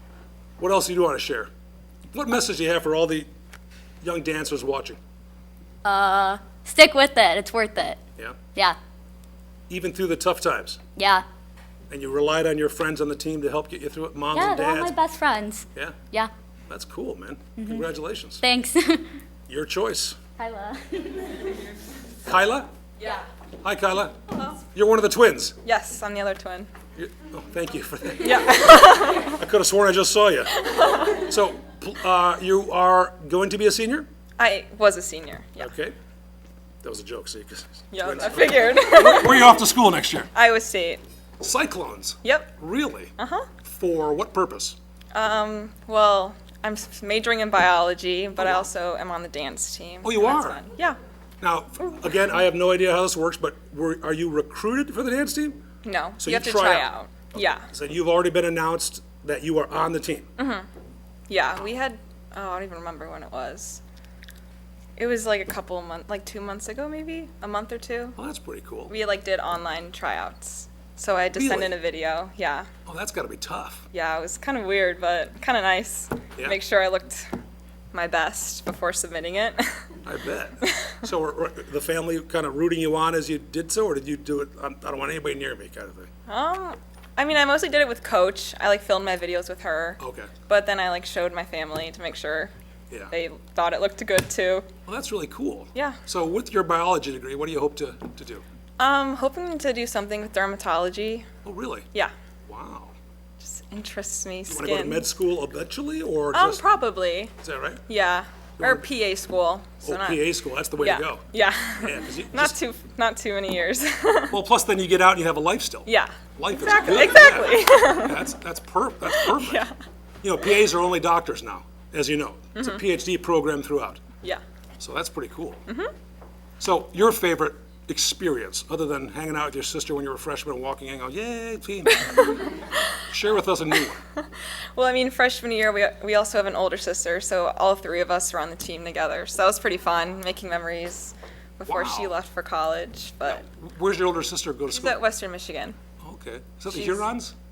What else do you want to share? What message do you have for all the young dancers watching? Stick with it. It's worth it. Yeah, Yeah, even through the tough times, yeah. and you relied on your friends on the team to help get you through it, moms Yeah, and they're all my dads. best Mm-hmm. friends. Yeah, Yeah, that's cool, man. Congratulations. thanks. Your choice. Kyla. Kyla? Yeah. Hi, Kyla. You're one of the twins. Yes, I'm the other twin. You're- oh, thank you for that. Yeah. I could have sworn I just saw you. So, pl- uh, you are going to be a senior? I was a senior. Yeah. Okay. That was a joke, see? 'cause it's Yeah, twins. I figured. Where are you off to school next year? Iowa State. Cyclones. Yep. Really? Uh Uh-huh. huh. For what purpose? Um, well, I'm s- majoring in biology, but I also am on the dance team. Oh, you and that's are? fun. Yeah. Now, again, I have no idea how this works, but were, are you recruited for the dance team? No. So you, you have to try try, out. out. Yeah. So you've already been announced that you are on the team. Uh-huh. Yeah. We had. Oh, I don't even remember when it was. It was like a couple of months, like two months ago, maybe a month or two. Well, that's pretty cool. We like did online tryouts. So I had to send Really? in a video. Yeah. Oh, that's got to be tough. Yeah, it was kind of weird, but kind of nice. Yeah. Make sure I looked my best before submitting it. I bet. so were, were the family kind of rooting you on as you did so, or did you do it? I'm, I don't want anybody near me, kind of thing. um, I mean, I mostly did it with Coach. I like filmed my videos with her. Okay. But then I like showed my family to make sure Yeah. they thought it looked good too. Well, that's really cool. Yeah. So with your biology degree, what do you hope to, to do? Um, hoping to do something with dermatology. Oh, really? Yeah, Wow. just interests me. You Skin. want to go to med school eventually, or um, just probably. is that right? Yeah, or wanna- PA school. So oh, not. PA school. That's the way yeah. to go. Yeah. Yeah, 'cause you not just- too. Not too many years. Well, plus then you get out and you have a life still. yeah. Life Exactly. is good. Exactly. Yeah. That's that's per that's perfect. You know, PAs are only doctors now, as you know. It's Mm-hmm. a PhD program throughout. Yeah. So that's pretty cool. Mm-hmm. So your favorite experience, other than hanging out with your sister when you were a freshman and walking in, and going, yay, team. Share with us a new one. Well, I mean, freshman year, we, we also have an older sister, so all three of us were on the team together. So that was pretty fun, making memories before she Wow. left for college. But Where's your older sister go to she's at school? Western Michigan. Okay. Is that the she's- Hurons?